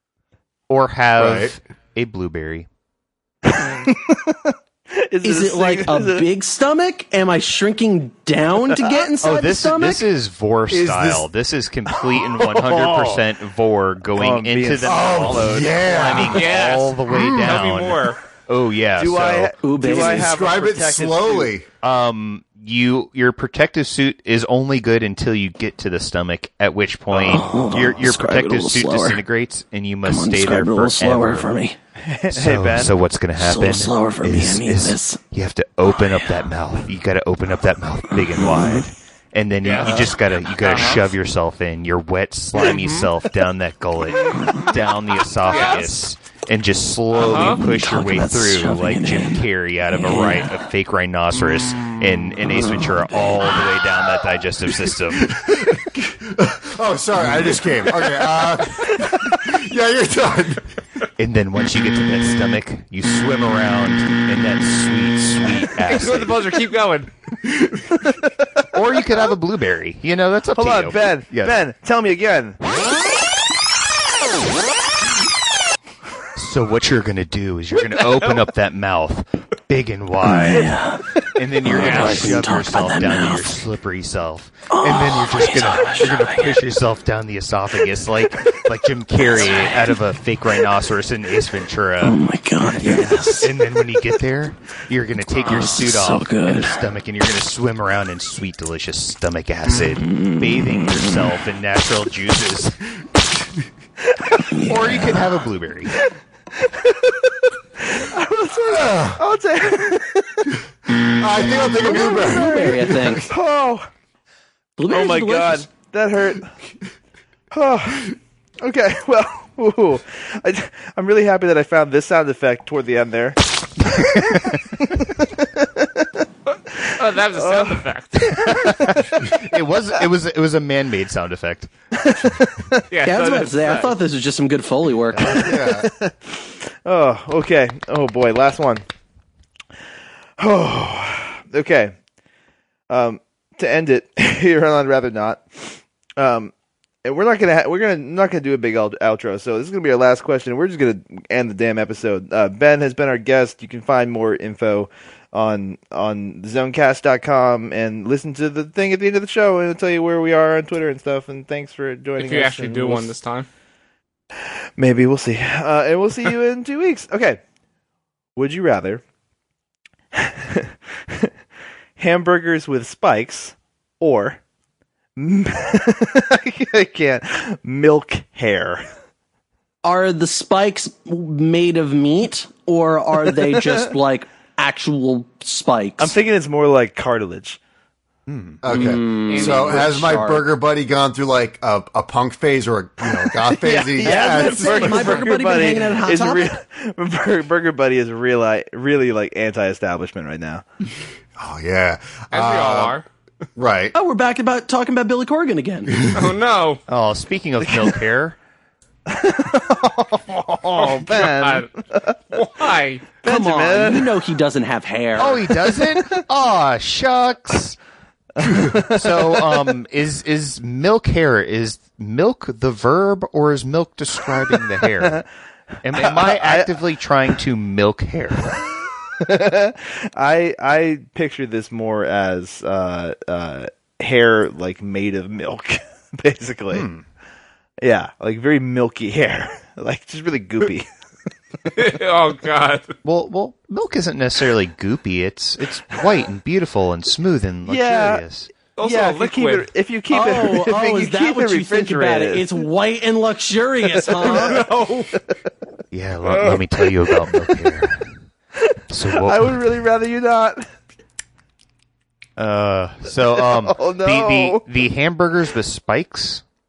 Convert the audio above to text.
or have Right. a blueberry? Is it like a big stomach? Am I shrinking down to get inside Oh, this the stomach? this is Vor this- style. This... is complete and one hundred percent Vor going Oh, being into the Oh, hollowed, yeah. climbing Yes. all the way down. Tell me more. Oh yeah. Do so, I? Ooh, baby. do I have a Describe it protective slowly. um you your protective suit is only good until you get to the stomach, at which point your your Oh, describe it a protective little suit slower. disintegrates and you must Come on, stay describe there it a little forever. slower for me. So, so what's going to happen? slower for me, I need this. You have to open up that mouth. You got to open up that mouth big and wide, and then you, you just gotta you gotta Uh-huh. shove yourself in your wet slimy Mm-hmm. self down that gullet, down the esophagus, and just slowly Uh-huh. push your Talk way about through shoving like it Jim in. Carrey out of a right a fake rhinoceros in in Ace Ventura all the way down that digestive system. Oh, sorry, I just came. Okay, uh, yeah, you're done. And then once you get to that stomach, you swim around in that sweet, sweet Go with the acid. buzzer. Keep going. or you could have a blueberry. You know, that's up Hold to on, you. Ben. Yes. Ben, tell me again. So what you're gonna do is you're gonna open up that mouth big and wide, and then you're gonna like when you shove talk yourself about that down to mouth. your slippery self, and then you're just gonna you're gonna push yourself down the esophagus like like Jim Carrey out of a fake rhinoceros in Ace Ventura. Oh my god, yes. And then when you get there, you're gonna take your suit Oh, so off good. and your stomach, and you're gonna swim around in sweet, delicious stomach acid, Mm-hmm. bathing yourself in natural juices. Or you could have a blueberry. I'll take. I think I'll take a blueberry. Blueberry, I think. Oh, Blueberries oh my are delicious. god, that hurt. Oh, okay, well, ooh. I, am really happy that I found this sound effect toward the end there. Oh, that was a sound effect. It was it was it was a man-made sound effect. Yeah, Yeah, I was so about to say. I thought this was just some good foley work. Yeah. Oh, okay. Oh boy, last one. Oh, okay. Um, to end it here on I'd rather not. Um, and we're not gonna ha- we're gonna not gonna do a big out- outro. So this is gonna be our last question. We're just gonna end the damn episode. Uh, ben has been our guest. You can find more info on on zonecast.com and listen to the thing at the end of the show and it'll tell you where we are on Twitter and stuff. And thanks for joining. If you us, actually and do we'll one this time. Maybe we'll see. Uh, and we'll see you in two weeks. Okay. Would you rather hamburgers with spikes or I can't milk hair? Are the spikes made of meat or are they just like actual spikes? I'm thinking it's more like cartilage. Okay. so has my sharp. burger buddy gone through like a, a punk phase or a you know, goth phase? yeah, that's what I'm saying. My burger buddy been hanging out at Hot is Topic? real- Burger- Burger Buddy is really, really like anti-establishment right now. Oh yeah. As we all Uh, are. Right. oh, we're back about talking about Billy Corgan again. Oh, no. Oh, speaking of milk hair, Oh, Ben, God. Why? Come on, you know he doesn't have hair. oh, he doesn't. Aw, shucks. so, um, is is milk hair? Is milk the verb, or is milk describing the hair? Am, am I actively trying to milk hair? I I picture this more as uh, uh, hair like made of milk, basically. Yeah, like very milky hair, like just really goopy. Oh, God. Well, well, milk isn't necessarily goopy. It's it's white and beautiful and smooth and Yeah. luxurious. Also yeah, a if you keep liquid. it, if you keep it, oh, if oh, you is keep that what it you think about it? refrigerated. It's white and luxurious, huh? Yeah, let, let me tell you about milk hair. So what, I would really rather you not. Uh, so um, Oh, no. Uh-huh. the, the the hamburgers with spikes.